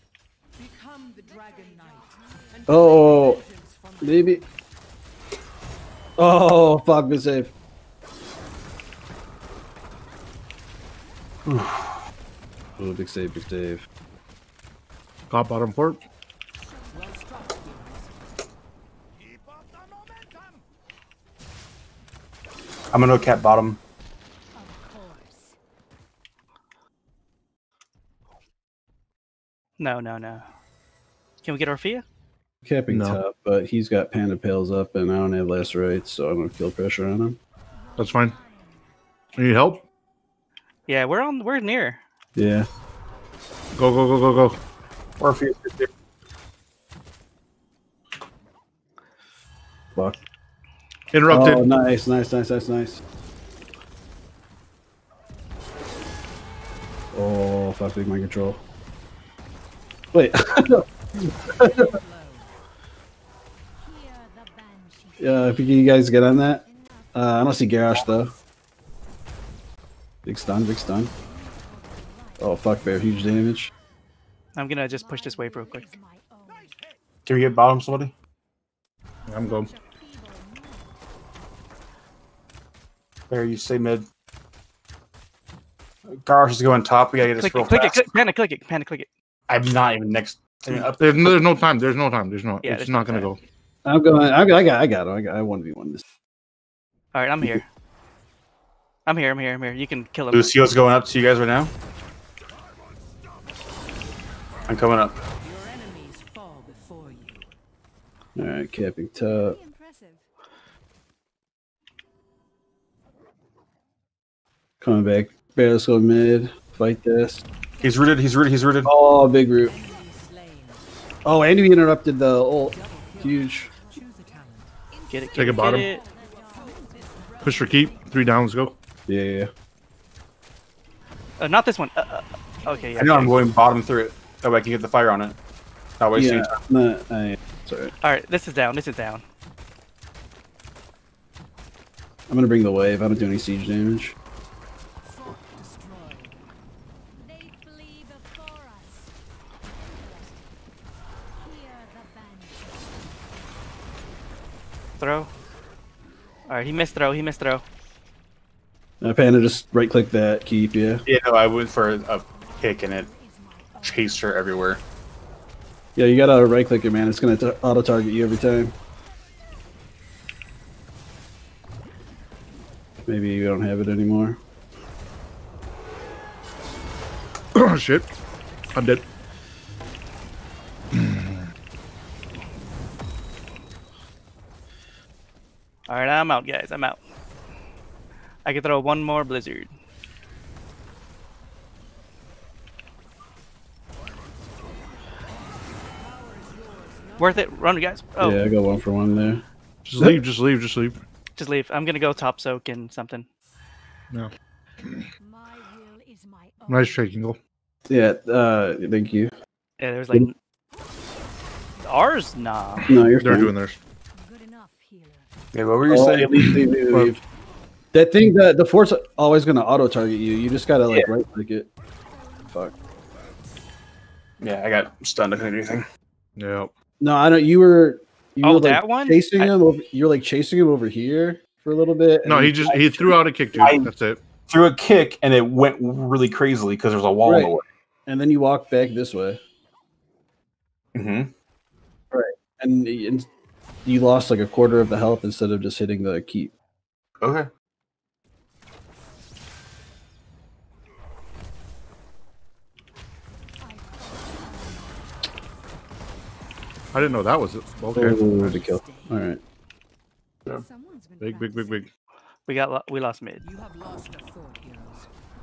Become the Dragon Knight. Oh, take vengeance from maybe. Oh fuck! Good save. Oh, big save, big save. Top bottom fort. well struck, heroes. Keep up the momentum. I'm gonna cap bottom. No, no, no. Can we get Orphea? Capping No. top, but he's got panda pals up, and I don't have Last Rites, so I'm gonna kill pressure on him. That's fine. You need help? Yeah, we're on. We're near. Yeah. Go, go, go, go, go. Orpheus is here. Fuck. Interrupted. Oh, nice, nice, nice, nice, nice. Oh, fuck, big mind control. Wait, Blow. Hear the yeah, if you guys get on that. Uh, I don't see Garrosh though. Big stun, big stun. Oh, fuck, bear, huge damage. I'm gonna just push this wave real quick. Is. Can we get bottom, somebody? I'm going. Feeble. There, you stay mid. Garsh is going top. We gotta get this Click real it, click it, fast. click, panic, click it, panic, click it. I'm not even next. I mean. Mm. There's no, there's no time. There's no time. There's no. Yeah, it's there's not no gonna time. go. I'm going, I got, I got, I got. I got, I want to be one this. All right, I'm here. I'm here. I'm here. I'm here. You can kill him. Lucio's going up to you guys right now. I'm coming up. Your enemies fall before you. Alright, capping top. Coming back. Bear, let's go mid. Fight this. He's rooted. He's rooted. He's rooted. Oh, big root. Oh, and we interrupted the ult. Huge. Choose a talent. Get it. Get Take a bottom. Get it. Push for keep. Three downs. Go. Yeah, yeah. Uh, not this one. Uh, uh, okay, yeah. I know I'm going bottom through it. That way I can get the fire on it. Not wasting Yeah, time. nah, I, sorry. All right, this is down. This is down. I'm gonna bring the wave. I don't do any siege damage. They flee before us. Hear the banshee. Throw. All right, he missed throw. He missed throw. Uh, Panda, just right click that. Keep, yeah. Yeah, no, I went for a kick and it chased her everywhere. Yeah, you gotta right click it, man. It's gonna auto target you every time. Maybe you don't have it anymore. Oh shit. I'm dead. All right, I'm out, guys. I'm out. I can throw one more blizzard. Worth it. Run, guys. Oh, Yeah, I got one for one there. Just leave. Just leave. Just leave. just leave. I'm gonna go top soak and something. No. My will is my own. Nice trade, Kingle. Yeah, uh, thank you. Yeah, there's like ours. Nah. No, you're They're fine. doing theirs. Good enough, healer. Yeah, what were you Oh, saying? leave, leave, leave, leave. That thing, that the force always gonna auto target you. You just gotta like right click it. Fuck. Yeah, I got stunned. I couldn't do anything. Yeah. No, I don't. You were. You Oh, were, like, that one? Chasing I- him over. You were like chasing him over here for a little bit. No, he just he threw out a kick, dude. I- That's it. Threw a kick and it went really crazily because there was a wall in the way. And then you walk back this way, Mm-hmm. and, and you lost like a quarter of the health instead of just hitting the keep. Okay. I didn't know that was it. Okay. Oh, the kill. All right. Someone's been Big, big, big, big. We got we lost mid. You have lost a fort, heroes.